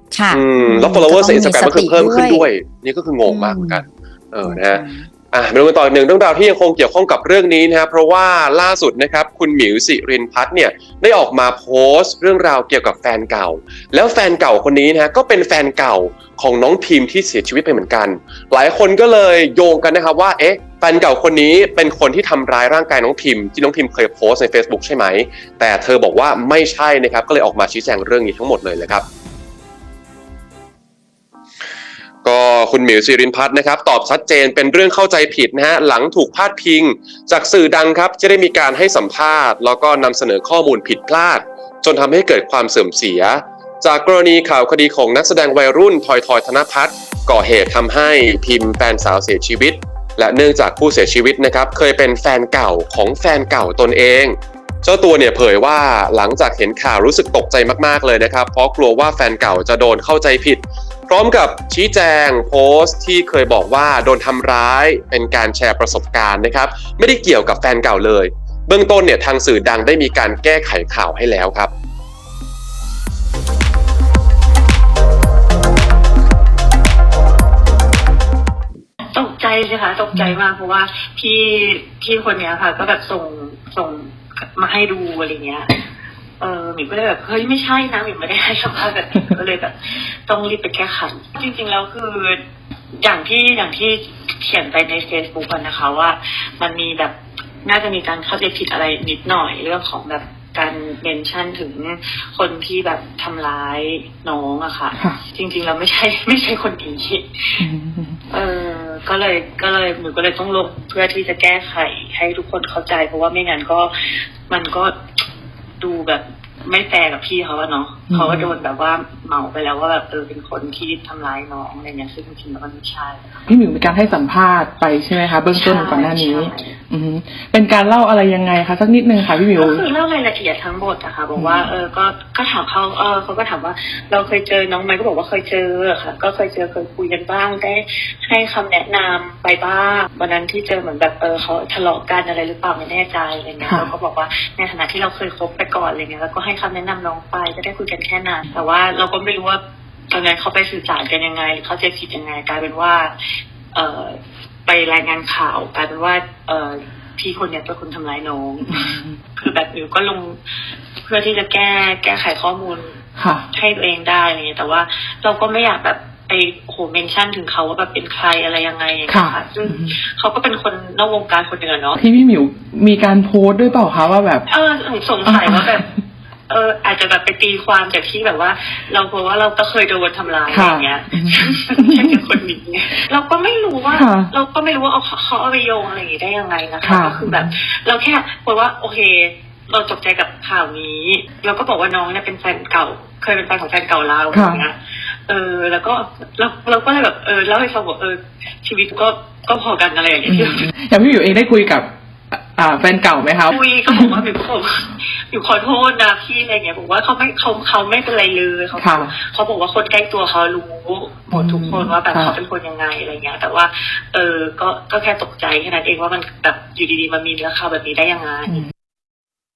ค่ะอืมแล้ว followers ใน Instagram ก็คือเพิ่มขึ้นด้วย นี่ก็คืองงมากเหมือนกันเออนะฮะ อะมาดูกันต่ออีกหนึ่งเรื่องราวที่ยังคงเกี่ยวข้องกับเรื่องนี้นะครับเพราะว่าล่าสุดนะครับคุณหมิวสิรินพัฒน์เนี่ยได้ออกมาโพสต์ เรื่องราวเกี่ยวกับแฟนเก่า แล้วแฟนเก่าคนนี้นะฮะก็เป็นแฟนเก่าของน้องพิมที่เสียชีวิตไปเหมือนกัน หลายคนก็เลยโยงกันนะครับว่าเอ๊ะแฟนเก่าคนนี้เป็นคนที่ทำร้ายร่างกายน้องพิมที่น้องพิมเคยโพสต์ใน Facebook ใช่ไหม แต่เธอบอกว่าไม่ใช่นะครับก็เลยออกมาชี้แจงเรื่องนี้ทั้งหมดเลยเลยครับ ก็คุณหมิวสิรินพัฒน์นะครับ ตอบชัดเจนเป็นเรื่องเข้าใจผิดนะฮะหลังถูกพาดพิง จากสื่อดังครับจะได้มีการให้สัมภาษณ์ แล้วก็นำเสนอข้อมูลผิดพลาด จนทำให้เกิดความเสื่อมเสีย จากกรณีข่าวคดีของนักแสดงวัยรุ่นทอยทอยธนพัฒน์ก่อเหตุทำให้พิมพ์แฟนสาวเสียชีวิต และเนื่องจากผู้เสียชีวิตนะครับเคยเป็นแฟนเก่าของแฟนเก่าตนเองเจ้าตัวเนี่ยเผยว่าหลังจากเห็นข่าวรู้สึกตกใจมากๆเลยนะครับ เพราะกลัวว่าแฟนเก่าจะโดนเข้าใจผิด ร้อมกับชี้แจงโพสต์ที่เคยบอกว่าโดนทำร้ายเป็นการแชร์ประสบการณ์นะครับ ไม่ได้เกี่ยวกับแฟนเก่าเลย เบื้องต้นเนี่ยทางสื่อดังได้มีการแก้ไขข่าวให้แล้วครับตกใจสิคะตกใจมากเพราะว่าพี่พี่คนเนี้ยค่ะ ก็แบบส่งส่งมาให้ดูอะไรเงี้ย เออหมิวก็เลยแบบเฮ้ยไม่ใช่นะหมิวไม่ได้ให้สัมภาษณ์แบบนี้ก็เลยแบบต้องรีบไปแก้ไขจริงๆแล้วคืออย่างที่อย่างที่เขียนไปใน Facebook อะนะคะว่า มันมีแบบน่าจะมีการเข้าใจผิดอะไรนิดหน่อยเรื่องของแบบการเมนชั่นถึงคนที่แบบทำร้ายน้องอะค่ะค่ะ จริงๆเราไม่ใช่ไม่ใช่คนนี้เออก็เลยก็เลยหนูก็เลยต้องลงเพื่อที่จะแก้ไขให้ทุกคนเข้าใจ เพราะว่าไม่งั้นก็มันก็ ดูแบบไม่แฟร์กับพี่เขาอะเนาะเขาก็โดนแบบว่าเหมาไปแล้วว่าแบบเออเป็นคนที่ทำร้ายน้องอะไรเงี้ยซึ่งจริงๆแล้วมันไม่ใช่พี่หมิวมีการให้สัมภาษณ์ไปใช่ไหมคะเบื้องต้นก่อนหน้านี้ใช่อือฮึเป็นการเล่าอะไรยังไงคะสักนิดนึงค่ะพี่หมิวก็คือเล่ารายละเอียดทั้งหมดอะค่ะบอกว่าเออก็ก็ถามเขาเออเขาก็ถามว่า เราเคยเจอน้องไหมก็บอกว่าเคยเจอค่ะ ก็เคยเจอเคยคุยกันบ้างได้ให้คำแนะนำไปบ้างวันนั้นที่เจอเหมือนแบบเออเขาทะเลาะกันอะไรหรือเปล่าไม่แน่ใจอะไรเงี้ยค่ะเราก็บอกว่าในฐานะที่เราเคยคบไปก่อนอะไรเงี้ยแล้วก็ให้คำแนะนำน้องไปก็ได้คุยกันแค่นั้นแต่ว่าเราก็ไม่รู้ว่าตอนนั้นเขาไปสื่อสารกันยังไงหรือเขาใจผิดยังไงกลายเป็นว่า เอ่อไปรายงานข่าวกลายเป็นว่า เอ่อพี่คนเนี้ยเป็นคนทำร้ายน้อง คือแบบหนูก็ลงเพื่อที่จะแก้แก้ไขข้อมูลค่ะให้ตัวเองได้อะไรเงี้ยแต่ว่าเราก็ไม่อยากแบบไปโหเมนชั่นถึงเขาว่าแบบเป็นใครอะไรยังไงอย่างเงี้ยค่ะค่ะซึ่งเขาก็เป็นคนนอกวงการคนหนึ่งอะเนาะที่พี่หมิวมีการโพสต์ด้วยเปล่าคะว่าแบบ เออหนูสงสัยว่าแบบ เอออาจจะแบบไปตีความจากที่แบบว่า เรากลัวว่าเราก็เคยโดนทำร้ายอะไรเงี้ยค่ะใช่เป็นคนนี้เราก็ไม่รู้ว่าค่ะเราก็ไม่รู้ว่าเอาเขาเอาไปโยงอะไรอย่างงี้ได้ยังไงนะคะค่ะก็คือแบบ เราแค่บอกว่าโอเค เราตกใจกับข่าวนี้ เราก็บอกว่าน้องเนี่ยเป็นแฟนเก่า เคยเป็นแฟนของแฟนเก่าเราอย่างเงี้ยเออ แล้วก็เราเราก็เลยแบบเออเล่าให้ฟังบอกเออชีวิตก็ก็พอกันอะไรอย่างเงี้ยอย่างพี่หมิวเองได้คุยกับ อ่าแฟนเก่าไหมคะคุยก็บอกว่าหมิวก็บอกว่าหมิวขอโทษนะพี่อะไรเงี้ยบอกว่าเขาไม่เขาเขาไม่เป็นไรเลยเขาค่ะเขาบอกว่าคนใกล้ตัวเขารู้หมดทุกคนว่าแบบค่ะเขาเป็นคนยังไงอะไรเงี้ย แต่ว่า เออก็ก็แค่ตกใจแค่นั้นเองว่ามันแบบอยู่ดีๆมันมีเนื้อข่าวแบบนี้ได้ยังไง